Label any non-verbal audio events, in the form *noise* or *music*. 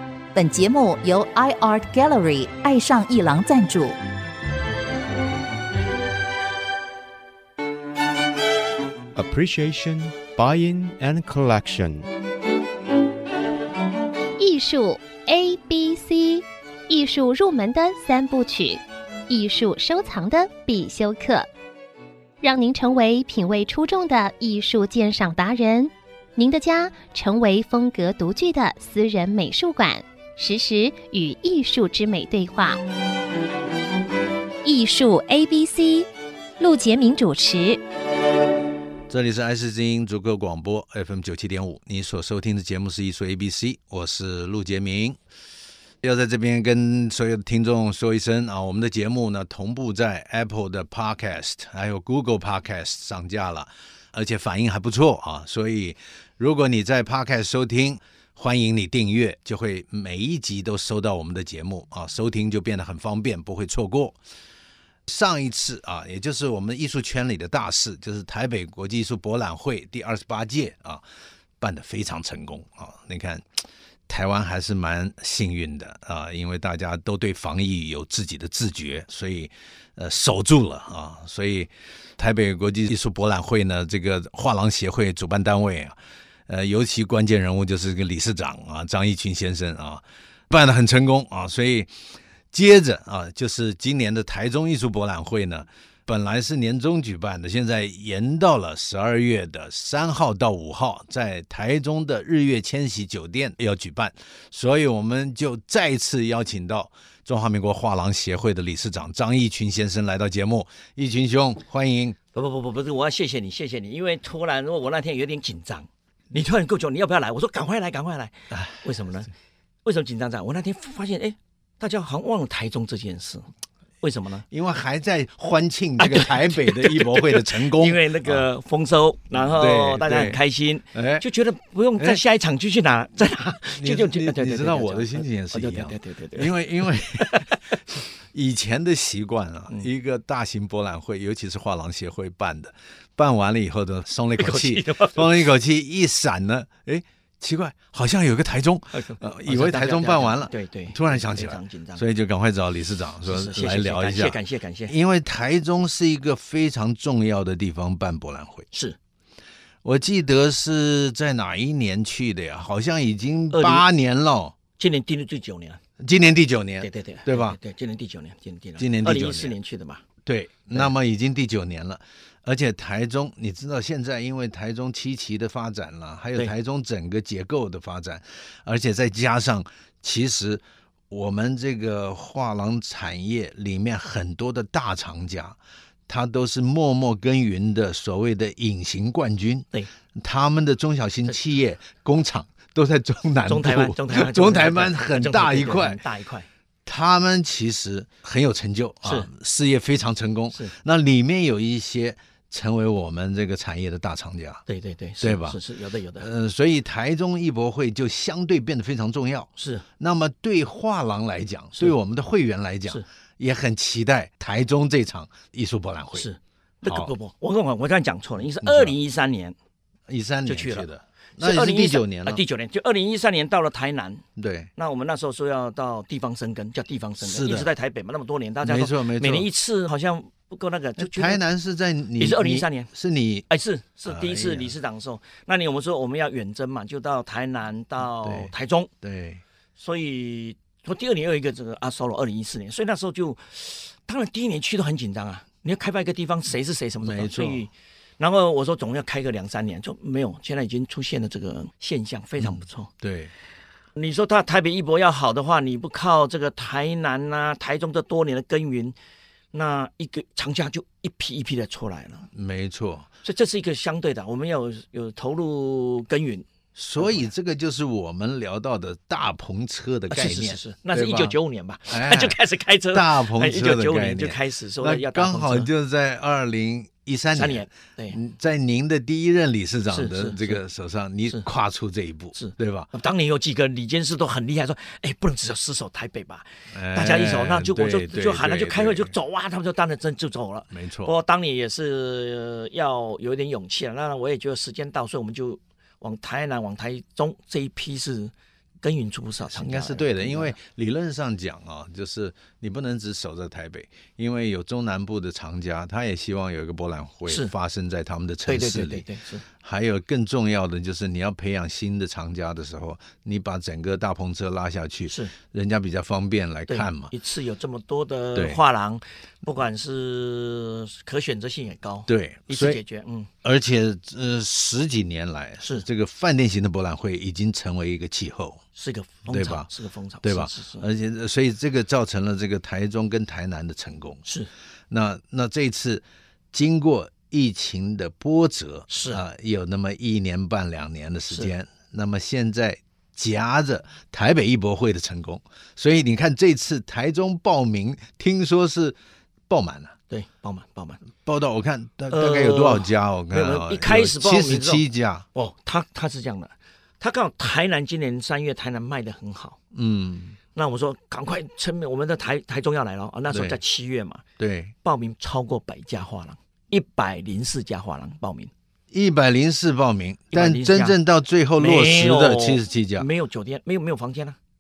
本节目由 iArt Gallery 爱上一郎赞助。 Appreciation, buying, and collection. 艺术 A B C，艺术入门的三部曲，艺术收藏的必修课，让您成为品味出众的艺术鉴赏达人。您的家成为风格独具的私人美术馆，实时与艺术之美对话。艺术 A B C，陆杰明主持。这里是爱思之音足够广播 FM 九七点五，你所收听的节目是艺术 ABC，我是陆杰明。要在这边跟所有的听众说一声啊，我们的节目呢同步在 Apple 的 Podcast 还有 Google Podcast 上架了，而且反应还不错啊。所以如果你在 Podcast 收听，欢迎你订阅，就会每一集都收到我们的节目啊，收听就变得很方便，不会错过。上一次啊，也就是我们艺术圈里的大事，就是台北国际艺术博览会第二十八届啊，办得非常成功啊。你看，台湾还是蛮幸运的啊，因为大家都对防疫有自己的自觉，所以呃守住了啊。所以台北国际艺术博览会呢，这个画廊协会主办单位啊，呃，尤其关键人物就是个理事长啊，张义群先生啊，办得很成功啊，所以。接着啊，就是今年的台中艺术博览会呢，本来是年终举办的，现在延到了十二月的三号到五号，在台中的日月千禧酒店要举办，所以我们就再次邀请到中华民国画廊协会的理事长张义群先生来到节目，义群兄，欢迎。不不不不不是，我要谢谢你，谢谢你，因为突然我我那天有点紧张，你突然够久，你要不要来？我说赶快来，赶快来。为什么呢？为什么紧张这样？我那天发现，哎，大家好像忘了台中这件事，为什么呢？因为还在欢庆这个台北的艺博会的成功， *laughs* 因为那个丰收，然后对大家对很开心，哎就觉得不用哎在下一场继续拿，再拿，你就就就你对对你对知道对我的心情也是对一样对对对对 *laughs* 对，因为因为以前的习惯啊，嗯一个大型博览会，尤其是画廊协会办的，办完了以后呢，松了一口气一口气，松了一口气，一闪呢，哎，奇怪，好像有个台中，呃以为台中办完了，对对，突然想起紧来张，紧张，所以就赶快找理事长说嗯是是谢谢来聊一下，感谢感谢感谢，因为台中是一个非常重要的地方办博览会，是我记得是在哪一年去的呀？好像已经20八年了，哦今年第第九年了，今年第九年，对对对，对吧？对，今年第九年，今年第九年，今年第二九零年一四年去的吧？对，那么已经第九年了，而且台中，你知道现在因为台中七期的发展了，还有对台中整个结构的发展，而且再加上，其实我们这个画廊产业里面很多的大厂家，他都是默默耕耘的所谓的隐形冠军，对，他们的中小型企业工厂都在中南部，中台湾，中 *laughs* 台湾，中台湾很大一块很，大一块，他们其实很有成就啊，事业非常成功。是那里面有一些成为我们这个产业的大厂家，对对对，是对吧是是，有的有的，呃，所以台中艺博会就相对变得非常重要。是那么对画廊来讲，是对我们的会员来讲是，也很期待台中这场艺术博览会。是。那个好不不，我跟我我刚才讲错了，应该是你说二零一三年，一三年就去了的，那也2013是第九年啊了。第九年就二零一三年到了台南，对，那我们那时候说要到地方生根，叫地方生是根，的一直在台北嘛，那么多年，大家没都错没错。哎每年一次好像不够那个，就觉得台南是在你也是你2013年是你哎，是是哎第一次呀理事长的时候，那年我们说我们要远征嘛，就到台南到嗯对台中，对所以说第二年又有一个这个阿 solo 二零一四年，所以那时候就，当然第一年去都很紧张啊，你要开发一个地方，谁是谁什么什没么，错所以，然后我说总要开个两三年，就没有，现在已经出现了这个现象，非常不错。对嗯你说他台北一博要好的话，你不靠这个台南呐、台中这多年的耕耘，那一个厂家就一批一批的出来了，没错。所以这是一个相对的，我们要有有投入耕耘。所以这个就是我们聊到的大篷车的啊概是是念，是是，那是对一吧九九五年吧，哎 *laughs* 就开始开车，大篷哎一车九的九五概年就念。开始说那要大刚篷好车就在二零一三三年，，对，嗯在您的第一任理事长是的是这个手上，你是跨出这一步，是对吧？当年有几个李监事都很厉害，说，哎，不能只有失守台北吧，大家一手，哎那就我就对对就喊了，对就开会对就走啊，他们就当然真就走了。没不错，过当年也是呃要有一点勇气了，那我也觉得时间到，所以我们就往台南、往台中这一批是耕耘出不少长应假该来是对的，因为对理论上讲啊，就是你不能只守着台北，因为有中南部的藏家，他也希望有一个博览会是发生在他们的城对对市对里。对对是还有更重要的就是，你要培养新的藏家的时候，你把整个大篷车拉下去，是人家比较方便来对看嘛。一次有这么多的对画廊，不管是可选择性也高，，对，一所次解以决，嗯，而且呃，十几年来是这个饭店型的博览会已经成为一个气候。是一个风对潮吧，是个风潮，对吧？是是而且，呃所以这个造成了这个台中跟台南的成功。是是那那这一次经过疫情的波折，是啊、有那么一年半两年的时间。那么现在夹着台北艺博会的成功，所以你看这次台中报名听说是爆满了、对，爆满爆满。报到我看大呃大概有多少家？我没看有没有啊一开始报名七十七家，哦，他他是这样的，他刚好台南今年三月台南卖的很好，嗯，那我说赶快趁我们的台台中要来了啊，那时候对在七月嘛，对，报名超过百家画廊，一百零四家画廊报名，一百零四报名，但104家真正到最后落实的七十七家，没有酒店，没有没有房间啊，